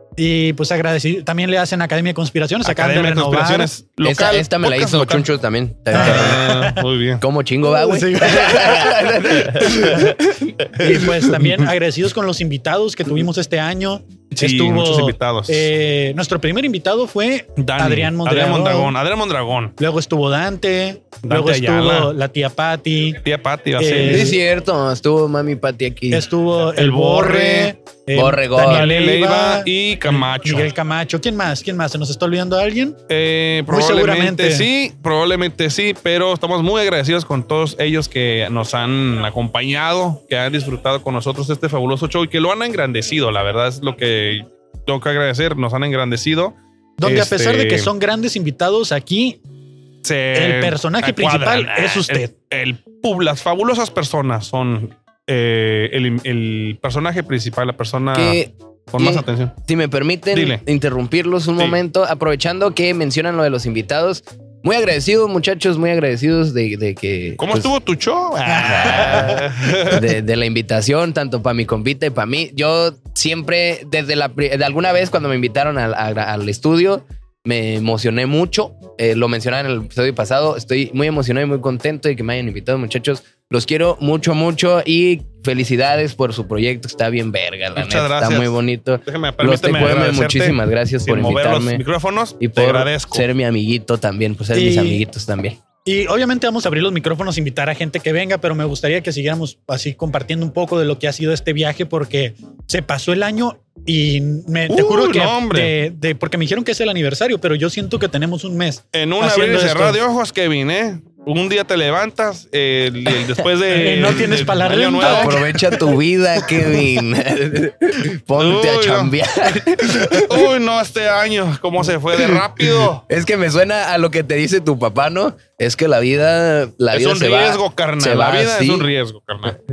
y pues agradecido. También le hacen Academia de Conspiraciones, acaban Academia de de renovar. Conspiraciones Esta, local, esta me la podcast hizo local. Chunchos también. Ah, muy bien ¿Cómo chingo va, güey? Sí. y pues también agradecidos con los invitados que tuvimos este año. Sí, muchos invitados. eh, nuestro primer invitado fue Dani, Adrián Mondragón. Mondragón. Adrián Mondragón. Luego estuvo Dante. luego estuvo Ayala. la tía Patti. Tía Pati va a Eh, ser. Sí, es cierto. Estuvo mami Pati aquí. Estuvo el, El Borre. Borre. eh, Borre Gol. Daniel Daniel Leiva, Leiva y Camacho. Miguel Camacho. ¿Quién más? ¿Quién más? ¿Se nos está olvidando alguien? Eh, Muy probablemente seguramente. sí, probablemente sí, pero estamos muy agradecidos con todos ellos que nos han acompañado, que han disfrutado con nosotros este fabuloso show y que lo han engrandecido. La verdad es lo que tengo que agradecer. Nos han engrandecido. Donde Este, a pesar de que son grandes invitados aquí, se El personaje cuadran. Eh, principal es usted. El, el pub- las fabulosas personas son eh, el, el personaje principal, la persona Que, con más que- atención. si me permiten Dile. interrumpirlos un Sí. momento, aprovechando que mencionan lo de los invitados. Muy agradecidos, muchachos, muy agradecidos de, de que. ¿Cómo pues, estuvo tu show? de, de la invitación, tanto para mi compita y para mí. Yo siempre, desde la pri- de alguna vez cuando me invitaron al, a- al estudio, me emocioné mucho. Eh, lo mencionaba en el episodio pasado. Estoy muy emocionado y muy contento de que me hayan invitado, muchachos. Los quiero mucho, mucho y felicidades por su proyecto. Está bien verga, la Muchas neta. gracias. Está muy bonito. Déjame, Los permíteme Tecueme, agradecerte muchísimas gracias por sin mover los invitarme micrófonos. y te por agradezco. ser mi amiguito también, por ser Y- mis amiguitos también. Y obviamente vamos a abrir los micrófonos, e invitar a gente que venga, pero me gustaría que siguiéramos así compartiendo un poco de lo que ha sido este viaje porque se pasó el año y me, te Uy, juro que Uh, no, hombre. de- de- porque me dijeron que es el aniversario, pero yo siento que tenemos un mes. En un abrir haciendo y cerrar esto. de ojos, Kevin, ¿eh? Un día te levantas eh, el- el- después de. Y Eh, no tienes del pa' la año renta. nuevo. Aprovecha tu vida, Kevin. Ponte Uy, a no. chambear. Uy, no, este año, cómo se fue de rápido. Es que me suena a lo que te dice tu papá, ¿no? Es que la vida, la es vida un se va- riesgo, carnal. se la va vida así. es un riesgo, carnal.